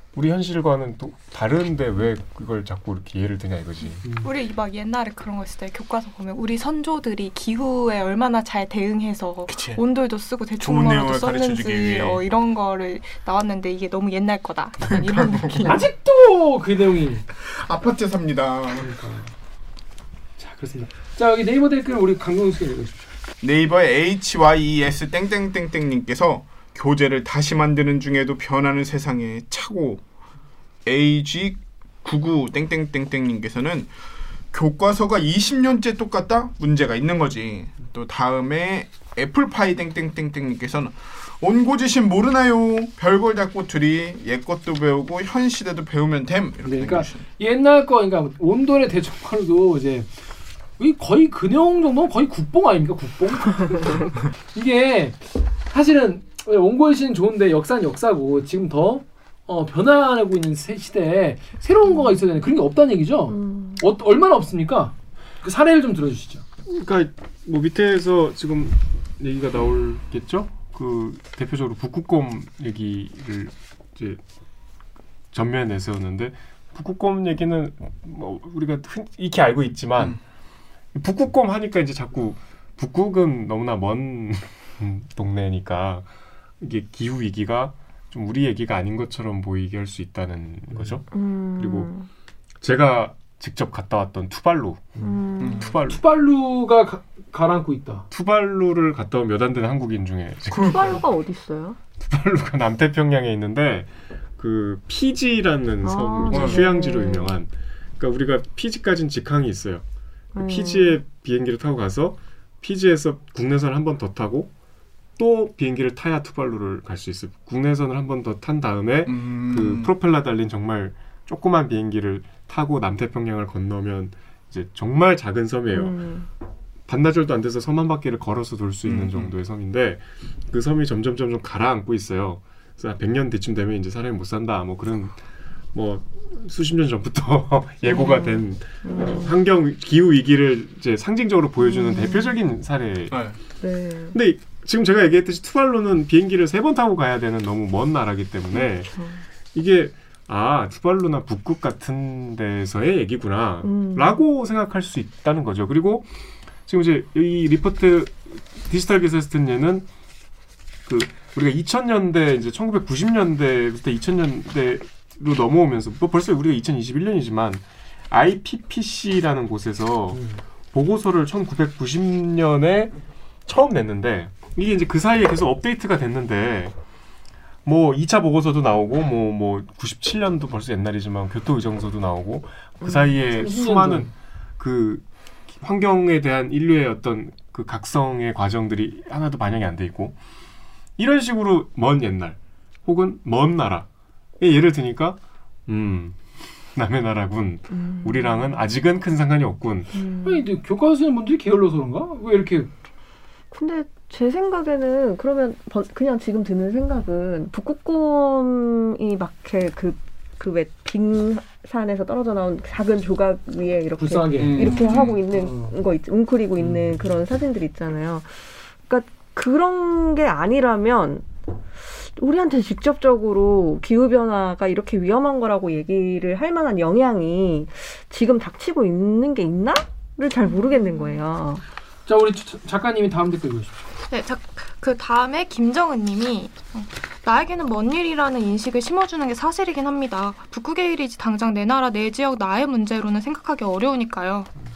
우리 현실과는 또 다른데 왜 그걸 자꾸 이렇게 예를 드냐 이거지. 우리 막 옛날에 그런 거 있을 때 교과서 보면 우리 선조들이 기후에 얼마나 잘 대응해서 그치. 온돌도 쓰고 가르쳐주기 썼는지. 어, 이런 거를 나왔는데 이게 너무 옛날 거다 약간 이런 느낌. 아직도 그 내용이 아파트 삽니다. 자 그렇습니다. 자 여기 네이버 댓글 우리 씨가 읽어주십시오. 네이버의 HYES 땡땡땡땡님께서 교재를 다시 만드는 중에도 변하는 세상에 차고 AG 99 땡땡땡땡님께서는 교과서가 20년째 똑같다 문제가 있는 거지. 또 다음에 애플파이 땡땡땡땡님께서는 온고지신 모르나요? 별걸 자꾸 들이 옛 것도 배우고 현 시대도 배우면 됨. 이렇게 네, 그러니까. 옛날 거 그러니까 온돌의 대청마루도 이제 이 거의 그 내용 정도는 거의 국뽕 아닙니까 국뽕? 이게 사실은 원고의신 좋은데 역사는 역사고 지금 더 어, 변화하고 있는 세- 시대에 새로운 거가 있어야 되는 그런 게 없다는 얘기죠. 음. 어, 얼마나 없습니까? 그 사례를 좀 들어주시죠. 그러니까 뭐 밑에서 지금 얘기가 나올겠죠. 그 대표적으로 북극곰 얘기를 이제 전면에 내세웠는데 북극곰 얘기는 뭐 우리가 흔 익히 알고 있지만 음. 북극곰 하니까 이제 자꾸 북극은 너무나 먼 동네니까 이게 기후 위기가 좀 우리 얘기가 아닌 것처럼 보이게 할 수 있다는 거죠. 음. 그리고 제가 직접 갔다 왔던 투발루, 음. 투발루, 투발루가 가, 가라앉고 있다. 투발루를 갔다 온 몇 안 되는 한국인 중에 투발루가 어디 있어요? 투발루가 남태평양에 있는데 그 피지라는 아, 섬 네네. 휴양지로 유명한. 그러니까 우리가 피지까지는 직항이 있어요. 그 음. 피지에 비행기를 타고 가서 피지에서 국내선을 한번 더 타고 또 비행기를 타야 투발루를 갈 수 있어요. 국내선을 한 번 더 탄 다음에 음. 그 프로펠러 달린 정말 조그만 비행기를 타고 남태평양을 건너면 이제 정말 작은 섬이에요. 음. 반나절도 안 돼서 섬 한 바퀴를 걸어서 돌 수 있는 음, 음. 정도의 섬인데 그 섬이 점점 점점 가라앉고 있어요. 그래서 한 100년 뒤쯤 되면 이제 사람이 못 산다. 뭐 그런 뭐 수십 년 전부터 예고가 된 음. 환경 기후 위기를 이제 상징적으로 보여주는 음. 대표적인 사례. 네. 네. 근데 지금 제가 얘기했듯이 투발루는 비행기를 세 번 타고 가야 되는 너무 먼 나라기 때문에 그렇죠. 이게 아 투발루나 북극 같은 데서의 얘기구나 음. 라고 생각할 수 있다는 거죠 그리고 지금 이제 이 리포트 디지털 기사스트는 그 우리가 2000년대 이제 1990년대부터 2000년대로 넘어오면서 뭐 벌써 우리가 2021년이지만 IPPC라는 곳에서 음. 보고서를 1990년에 처음 냈는데 이게 이제 그 사이에 계속 업데이트가 됐는데 뭐 2차 보고서도 나오고 뭐뭐 97년도 벌써 옛날이지만 교토 의정서도 나오고 그 사이에 30년 수많은 전. 그 환경에 대한 인류의 어떤 그 각성의 과정들이 하나도 반영이 안 돼 있고 이런 식으로 먼 옛날 혹은 먼 나라의 예를 드니까 음 남의 나라군 음. 우리랑은 아직은 큰 상관이 없군 음. 아니 근데 교과서는 분들이 게을러서 그런가? 왜 이렇게 근데 제 생각에는 그러면 번- 그냥 지금 드는 생각은 북극곰이 막그그왜 빙산에서 떨어져 나온 작은 조각 위에 이렇게 불쌍하게 음. 이렇게 음. 하고 있는 어. 거 있, 웅크리고 있는 음. 그런 사진들 있잖아요. 그러니까 그런 게 아니라면 우리한테 직접적으로 기후 변화가 이렇게 위험한 거라고 얘기를 할 만한 영향이 지금 닥치고 있는 게 있나 를 잘 모르겠는 거예요. 자 우리 자- 작가님이 다음 댓글 읽으십시오. 네, 자, 그 다음에 김정은님이 어, 나에게는 먼 일이라는 인식을 심어주는 게 사실이긴 합니다. 북극의 일이지 당장 내 나라 내 지역 나의 문제로는 생각하기 어려우니까요.